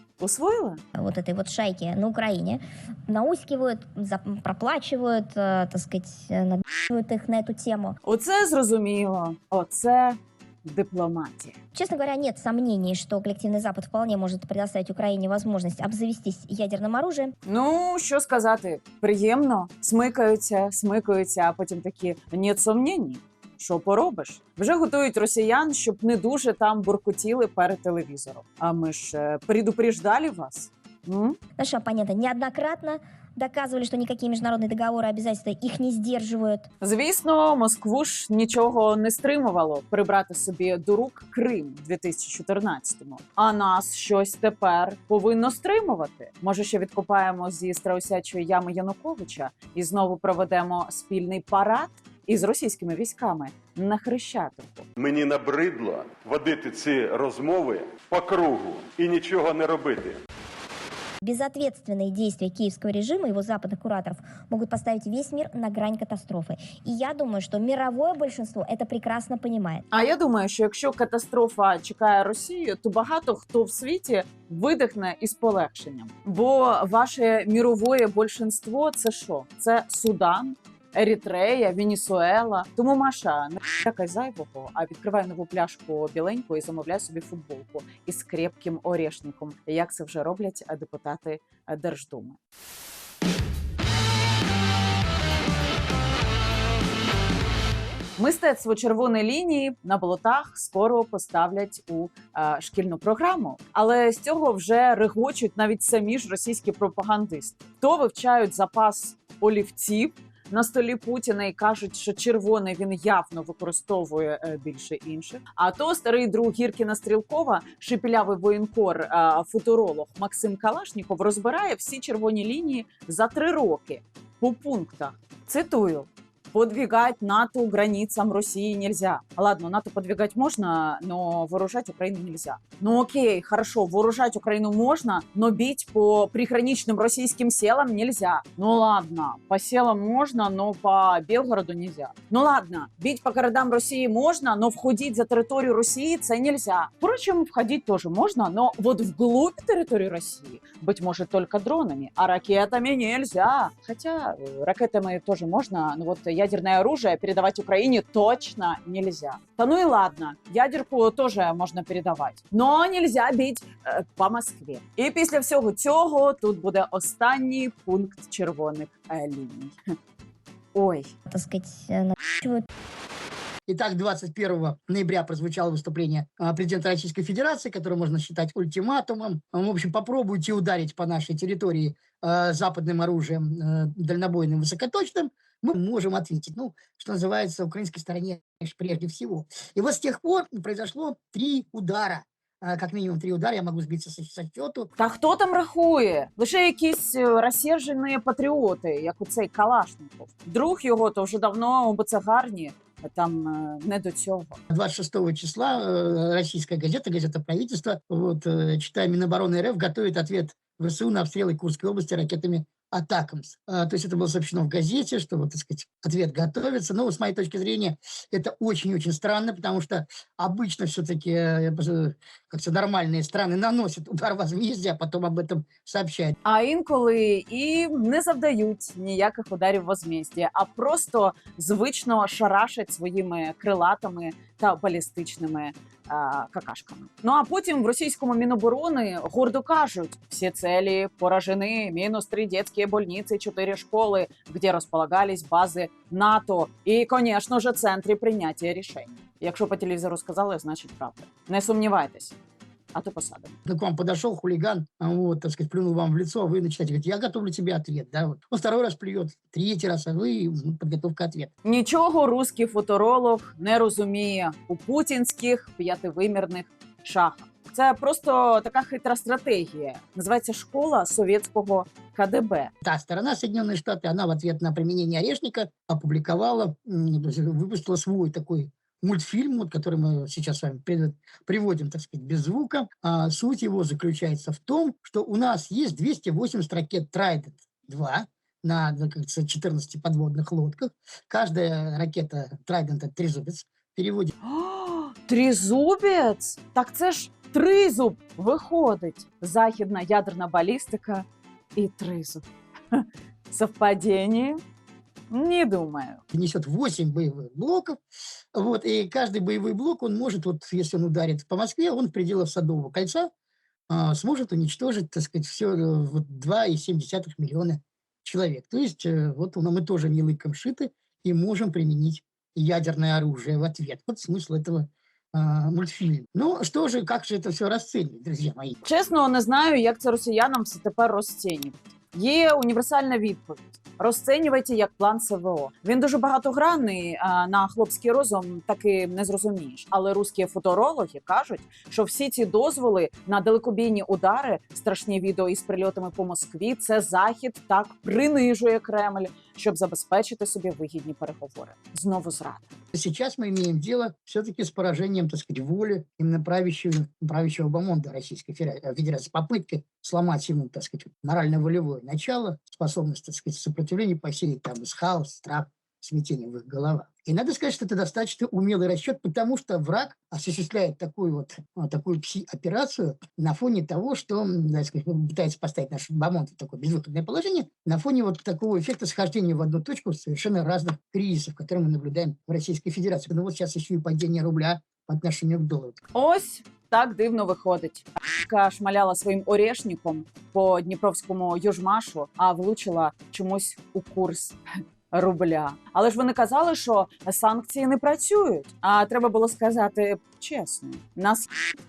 Усвоила? Вот этой вот шайки на Украине наускивают, зап- проплачивают, э, так сказать, э, набивают их на эту тему. Оце зрозуміло. Оце дипломатия. Честно говоря, нет сомнений, что коллективный Запад вполне может предоставить Украине возможность обзавестись ядерним оружием. Ну, що сказати, приємно, смикаються, смикаються, а потім такі нет сомнений. Що поробиш? Вже готують росіян, щоб не дуже там буркотіли перед телевізором. А ми ж е, предупреждали вас. М? Наши оппоненты неоднократно доказували, що ніякі міжнародні договори обов'язки їх не здержують. Звісно, Москву ж нічого не стримувало прибрати собі до рук Крим у 2014-му. А нас щось тепер повинно стримувати. Може, ще відкопаємо зі страусячої ями Януковича і знову проведемо спільний парад. Із російськими військами на Хрещатику мені набридло водити ці розмови по кругу і нічого не робити. Безответственные действия киевского режима и его западных кураторов могут поставить весь мир на грань катастрофи. І я думаю, що мировое большинство це прекрасно понимает. А я думаю, що якщо катастрофа чекає Росію, то багато хто в світі видихне із полегшенням. Бо ваше міровое большинство це що? Це Судан. Ерітрея, Венесуела. Тому Маша не якась зайвого, а відкривай нову пляшку біленьку і замовляй собі футболку із крепким орешником, як це вже роблять депутати Держдуми. Мистецтво червоної лінії на болотах скоро поставлять у е, шкільну програму, але з цього вже регочуть навіть самі ж російські пропагандисти. То вивчають запас олівців на столі Путіна і кажуть, що червоний він явно використовує е, більше інших. А то старий друг Гіркіна Стрілкова, шепілявий воєнкор, е, футуролог Максим Калашніков розбирає всі червоні лінії за три роки по пунктах. Цитую. Подвигать НАТО границам России нельзя. Ладно, НАТО подвигать можно, но вооружать Украину нельзя. Ну окей, хорошо, вооружать Украину можно, но бить по приграничным российским селам нельзя. Ну ладно, по селам можно, но по Белгороду нельзя. Ну ладно, бить по городам России можно, но входить за территорию России це нельзя. Впрочем, входить тоже можно, но вот вглубь территории России, быть может, только дронами, а ракетами нельзя. Хотя э, ракетами тоже можно, но вот ядерное оружие передавать Украине точно нельзя. Да ну и ладно, ядерку тоже можно передавать, но нельзя бить э, по Москве. И после всего этого тут будет останній пункт червоних э, ліній. Ой, так сказать, э, ну, Итак, 21 ноября прозвучало выступление э, президента Российской Федерации, которое можно считать ультиматумом. Э, в общем, попробуйте ударить по нашей территории западным оружием дальнобойным, высокоточным – мы можем ответить. Ну, что называется, украинской стороне прежде всего. И вот с тех пор произошло три удара Як мінімум три удари, я можу збитися з счету. Та хто там рахує? Лише якісь е, розсержені патріоти, як у цей Калашников. Друг його то вже давно бо це гарні. Там е, не до цього. 26 числа е, російська газета, газета правительства, вот, э, читаю Минобороны РФ, готовит ответ ВСУ на обстрелы Курской области ракетами атакам. То есть это было сообщено в газете, что, вот, так сказать, ответ готовится. Но, с моей точки зрения, это очень-очень странно, потому что обычно все-таки э, как-то нормальные страны наносят удар возмездия, а потом об этом сообщают. А інколи і не завдають ніяких ударів возмездія, а просто звично шарашать своїми крилатами та балістичними какашками. Ну а потім в російському міноборони гордо кажуть: всі цілі поражені, мінус три дитячі больниці, чотири школи, де розполагались бази НАТО, і, звісно ж, центри прийняття рішень. Якщо по телевізору сказали, значить правда. Не сумнівайтесь, а то посадом. Ну, к вам подошел хулиган, вот, так сказать, плюнул вам в лицо, а вы начинаете говорить, я готовлю тебе ответ, да, вот. Он второй раз плюет, третий раз, а вы подготовка ответ. Нічого русский фоторолог не розуміє у путінських п'ятивимірних шахах. Це просто така хитра стратегія. Називається школа совєтського КДБ. Та сторона Соединенные Штаты, она в ответ на применение Орешника опубликовала, выпустила свой такой мультфильм, вот, который мы сейчас с вами приводим, так сказать, без звука, а, суть его заключается в том, что у нас есть 280 ракет Trident 2, на ну, как 14 подводных лодках. Каждая ракета Трайдента – трезубец. В переводе... трезубец? Так це ж тризуб виходить. Західна ядерна балістика і тризуб. Совпадение? Не думаю. 58 боевых блоков, вот, и каждый боевой блок, он может, вот, если он ударит по Москве, он в пределах Садового кольца а, сможет уничтожить, так сказать, все э, вот, 2,7 миллиона человек. То есть э, вот мы тоже не лыком шиты и можем применить ядерное оружие в ответ. Вот смысл этого Мультфільм, ну що ж, як же це все розцінюють, друзі мої? Чесно, не знаю, як це росіянам все тепер розцінюють. Є універсальна відповідь. Розцінювайте як план СВО. Він дуже багатогранний. а На хлопський розум таки не зрозумієш. Але русські фоторологи кажуть, що всі ці дозволи на далекобійні удари, страшні відео із прильотами по Москві, це захід так принижує Кремль, щоб забезпечити собі вигідні переговори. Знову зрада. Сейчас Ми имеем дело все-таки з пораженням так сказать, волі именно правящего, правящего бомонда Российской э, Федерації попыткой сломать ему, так сказать, морально-волевое начало, способность, так сказать, сопротивления посеять там хаос, страх, смятение в их головах. И надо сказать, что это достаточно умелый расчет, потому что враг осуществляет такую вот а, такую пси-операцию на фоне того, что так сказать, пытается поставить наш бомонд в такое безвыходное положение, на фоне вот такого эффекта схождения в одну точку совершенно разных кризисов, которые мы наблюдаем в Российской Федерации. Ну вот сейчас еще и падение рубля по отношению к доллару. Ось так дивно виходить. Ка шмаляла своїм орешником по Дніпровському южмашу, а влучила чомусь у курс рубля. Але ж вони казали, що санкції не працюють. А треба було сказати чесно, нас